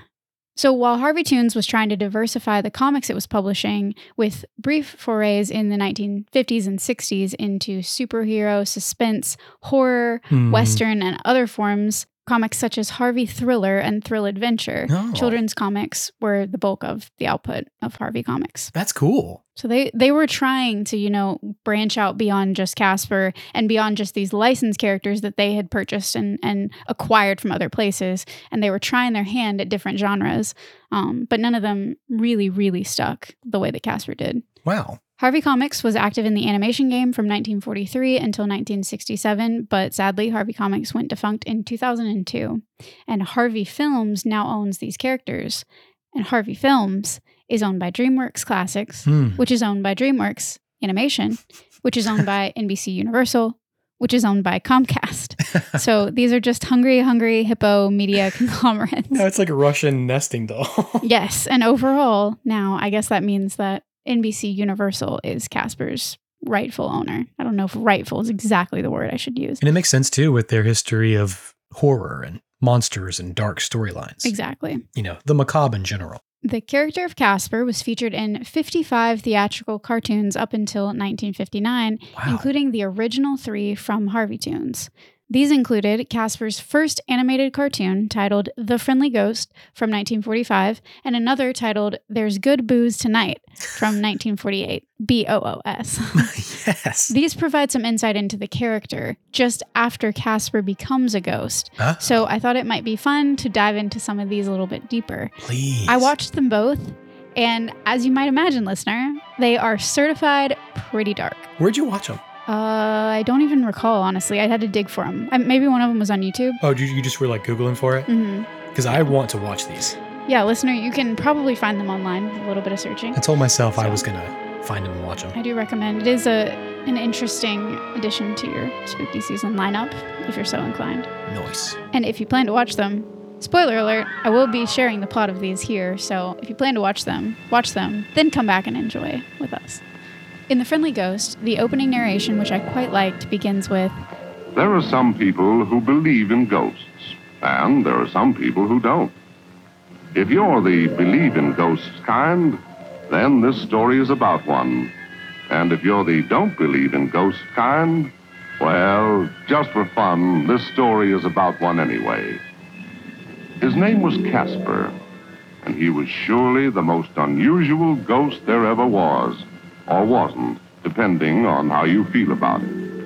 So while Harvey Toons was trying to diversify the comics it was publishing with brief forays in the 1950s and 60s into superhero, suspense, horror, hmm. western, and other forms, comics such as Harvey Thriller and Thrill Adventure, Oh. children's comics were the bulk of the output of Harvey Comics. That's cool. So they they were trying to, you know, branch out beyond just Casper and beyond just these licensed characters that they had purchased and and acquired from other places and they were trying their hand at different genres. Um, but none of them really really stuck the way that Casper did. Wow. Harvey Comics was active in the animation game from 1943 until 1967, but sadly, Harvey Comics went defunct in 2002. And Harvey Films now owns these characters. And Harvey Films is owned by DreamWorks Classics, Hmm. which is owned by DreamWorks Animation, which is owned by NBC Universal, which is owned by Comcast. so these are just hungry, hungry hippo media conglomerates. Yeah, it's like a Russian nesting doll. Yes. And overall, now I guess that means that NBC Universal is Casper's rightful owner. I don't know if rightful is exactly the word I should use. And it makes sense too with their history of horror and monsters and dark storylines. Exactly. You know, the macabre in general. The character of Casper was featured in 55 theatrical cartoons up until 1959, Wow. including the original three from Harvey Toons. These included Casper's first animated cartoon titled The Friendly Ghost from 1945 and another titled There's Good Booze Tonight from 1948. B O O S. yes. These provide some insight into the character just after Casper becomes a ghost. Huh? So I thought it might be fun to dive into some of these a little bit deeper. Please. I watched them both, and as you might imagine, listener, they are certified pretty dark. Where'd you watch them? Uh, I don't even recall, honestly. I had to dig for them. I, maybe one of them was on YouTube. Oh, you, you just were like Googling for it? hmm Because I want to watch these. Yeah, listener, you can probably find them online with a little bit of searching. I told myself I was going to find them and watch them. I do recommend it is a an interesting addition to your spooky season lineup if you're so inclined. Nice. And if you plan to watch them, spoiler alert, I will be sharing the plot of these here, so if you plan to watch them, watch them, then come back and enjoy with us. In The Friendly Ghost, the opening narration, which I quite liked, begins with There are some people who believe in ghosts, and there are some people who don't. If you're the believe in ghosts kind, then this story is about one. And if you're the don't believe in ghosts kind, well, just for fun, this story is about one anyway. His name was Casper, and he was surely the most unusual ghost there ever was, or wasn't, depending on how you feel about it.